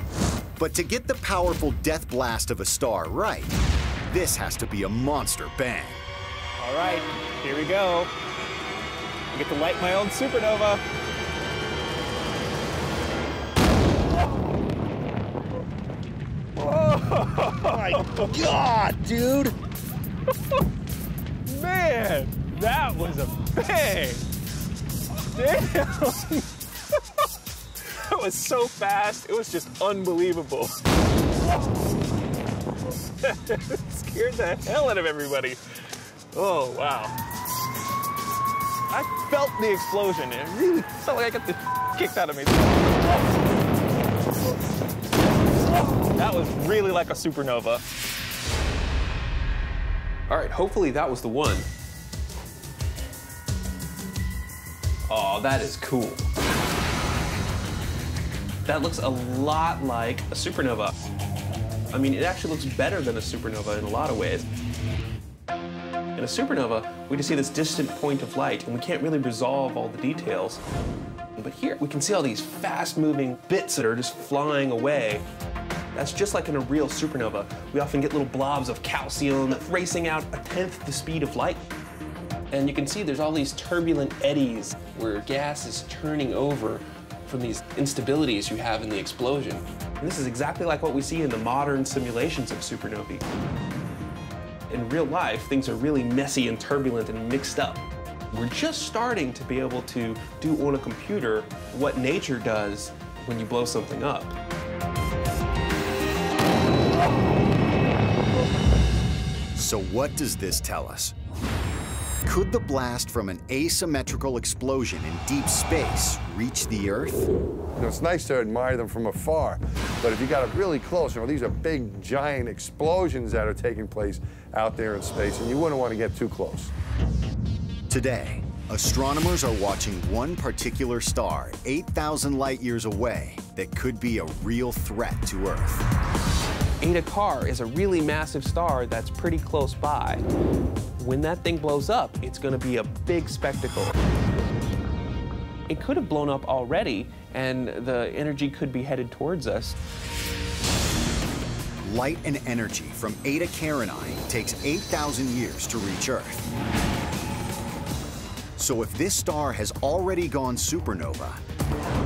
But to get the powerful death blast of a star right, this has to be a monster bang. All right, here we go. I get to light my own supernova. Oh my God, dude! Man, that was a bang! Damn! that was so fast, it was just unbelievable. scared the hell out of everybody. Oh, wow. I felt the explosion. It really felt like I got the kicked out of me. That was really like a supernova. All right, hopefully that was the one. Oh, that is cool. That looks a lot like a supernova. I mean, it actually looks better than a supernova in a lot of ways. In a supernova, we just see this distant point of light, and we can't really resolve all the details. But here, we can see all these fast-moving bits that are just flying away. That's just like in a real supernova. We often get little blobs of calcium racing out a tenth the speed of light. And you can see there's all these turbulent eddies where gas is turning over from these instabilities you have in the explosion. And this is exactly like what we see in the modern simulations of supernovae. In real life, things are really messy and turbulent and mixed up. We're just starting to be able to do on a computer what nature does when you blow something up. So what does this tell us? Could the blast from an asymmetrical explosion in deep space reach the Earth? You know, it's nice to admire them from afar, but if you got up really close, you know, these are big, giant explosions that are taking place out there in space, and you wouldn't want to get too close. Today, astronomers are watching one particular star 8,000 light years away that could be a real threat to Earth. Eta Car is a really massive star that's pretty close by. When that thing blows up, it's going to be a big spectacle. It could have blown up already, and the energy could be headed towards us. Light and energy from Eta Carinae takes 8,000 years to reach Earth. So if this star has already gone supernova,